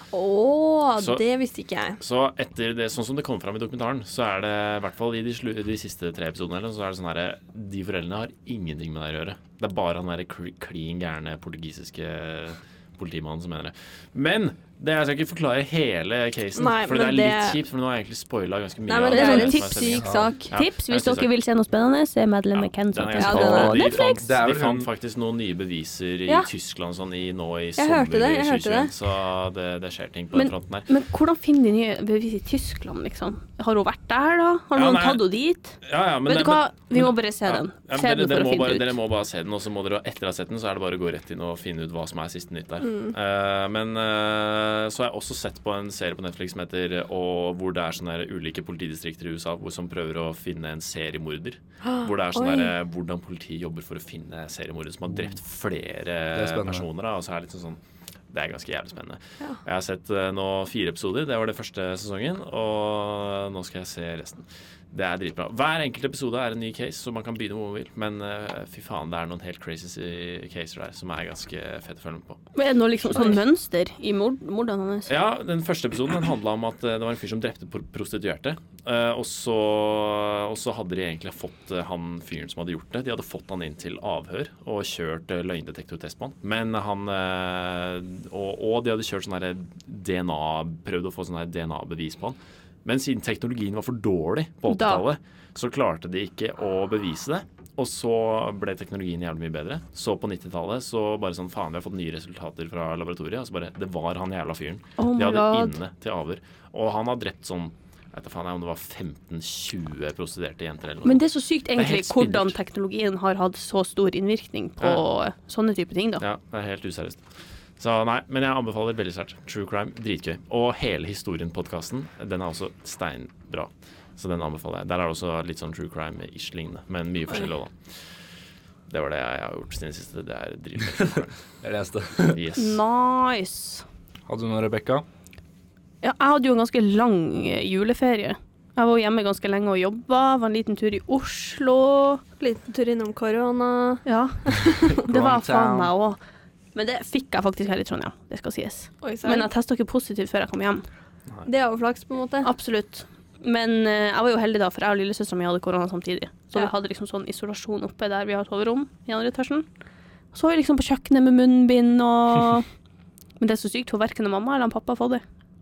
Å, Så- det visste ikke jeg. Så etter det, sånn som det kom fram i dokumentaren, så er det i hvert fall i de, slu, de siste tre episodene eller, noe, så er det sånn herre De foreldrene har ingenting med det her å gjøre. Det er bare han derre kl- klin gærne portugisiske politimannen som mener det. Men det, jeg skal ikke forklare hele casen, Nei, for det er men litt det- kjipt, for nå har jeg egentlig spoila ganske mye. Nei, men av det er som sånn en er sendingen. tipssyk sak. Ja, Tips jeg hvis synes dere vil se noe spennende, se Madeleine den er McCann-saken ganske sånn. Ja, på den er- spennende. de Netflix. fant, Det er de vel fant hun- faktisk noen nye beviser i Ja. Tyskland sånn i, nå i Jeg hørte sommer det, i jeg hørte 2021, det. så det, det skjer ting på Men- den fronten der. Men hvordan finner de nye bevis i Tyskland, liksom? Har hun vært der, da? Har Ja, noen nei. tatt henne dit? Ja, ja, men Vet det- du hva, vi men- må bare se Ja. den. Ja, men Se dere, den for dere, å må finne bare, dere ut. må bare se den, og så må dere etter å ha sett den, så er det bare å gå rett inn og finne ut hva som er siste nytt der. Mm. Eh, men eh, så har jeg også sett på en serie på Netflix som heter og hvor det er sånne her ulike politidistrikter i USA hvor, som prøver å finne en seriemorder. Hvor det er sånn Oi. der, eh, hvordan politiet jobber for å finne seriemordere som har drept flere er spennende. personer. Da, og så er det liksom sånn det er ganske jævlig spennende. Jeg har sett eh, nå fire episoder. Det var det første sesongen. Og nå skal jeg se resten. Det er dritbra. Hver enkelt episode er en ny case, så man kan begynne hvor man vil. Men eh, fy faen, det er noen helt crazy si- caser der som er ganske fett å følge med på. Men er det noe liksom sånn mønster i mord- mordene hans? Ja, Den første episoden den handla om at eh, det var en fyr som drepte pro- prostituerte. Eh, og, så, og så hadde de egentlig fått eh, han fyren som hadde gjort det, de hadde fått han inn til avhør og kjørt eh, løgndetektortest på han. Men han eh, og, og de hadde kjørt sånn her DNA prøvd å få sånn her DNA-bevis på han. Men siden teknologien var for dårlig på Da. 80-tallet, så klarte de ikke å bevise det. Og så ble teknologien jævlig mye bedre. Så på 90-tallet så bare sånn faen, vi har fått nye resultater fra laboratoriet. Og så bare Det var han jævla fyren. De Oh my hadde god. inne til avhør. Og han har drept sånn Jeg vet da faen jeg om det var 15-20 prostituerte jenter eller noe. Men det er så sykt er egentlig helt hvordan spinnert. teknologien har hatt så stor innvirkning på Ja. sånne type ting, da. Ja, det er helt useriøst. Så nei, men jeg anbefaler veldig sterkt. True crime, dritgøy. Og hele Historien-podkasten, den er også steinbra. Så den anbefaler jeg. Der er det også litt sånn true crime-ish lignende, men mye forskjellig òg, da. Det var det jeg har gjort siden sist. Det er dritgøy. Jeg leste. Yes. Nice. Hadde du noen, Rebekka? Ja, jeg hadde jo en ganske lang eh, juleferie. Jeg var hjemme ganske lenge og jobba. Var en liten tur i Oslo. Liten tur innom korona. Ja. det var faen Grandtown. meg òg. Men det fikk jeg faktisk her i Trondheim, det skal sies. Oi, sorry. Men jeg testa ikke positivt før jeg kom hjem. det er jo flaks, på en måte. Absolutt. Men eh, jeg var jo heldig da, for jeg og lillesøstera mi hadde korona samtidig. Så Ja. vi hadde liksom sånn isolasjon oppe der vi har soverom i andre etasjen. Så var vi liksom på kjøkkenet med munnbind og Men det er så sykt, for verken mamma eller han pappa har fått det.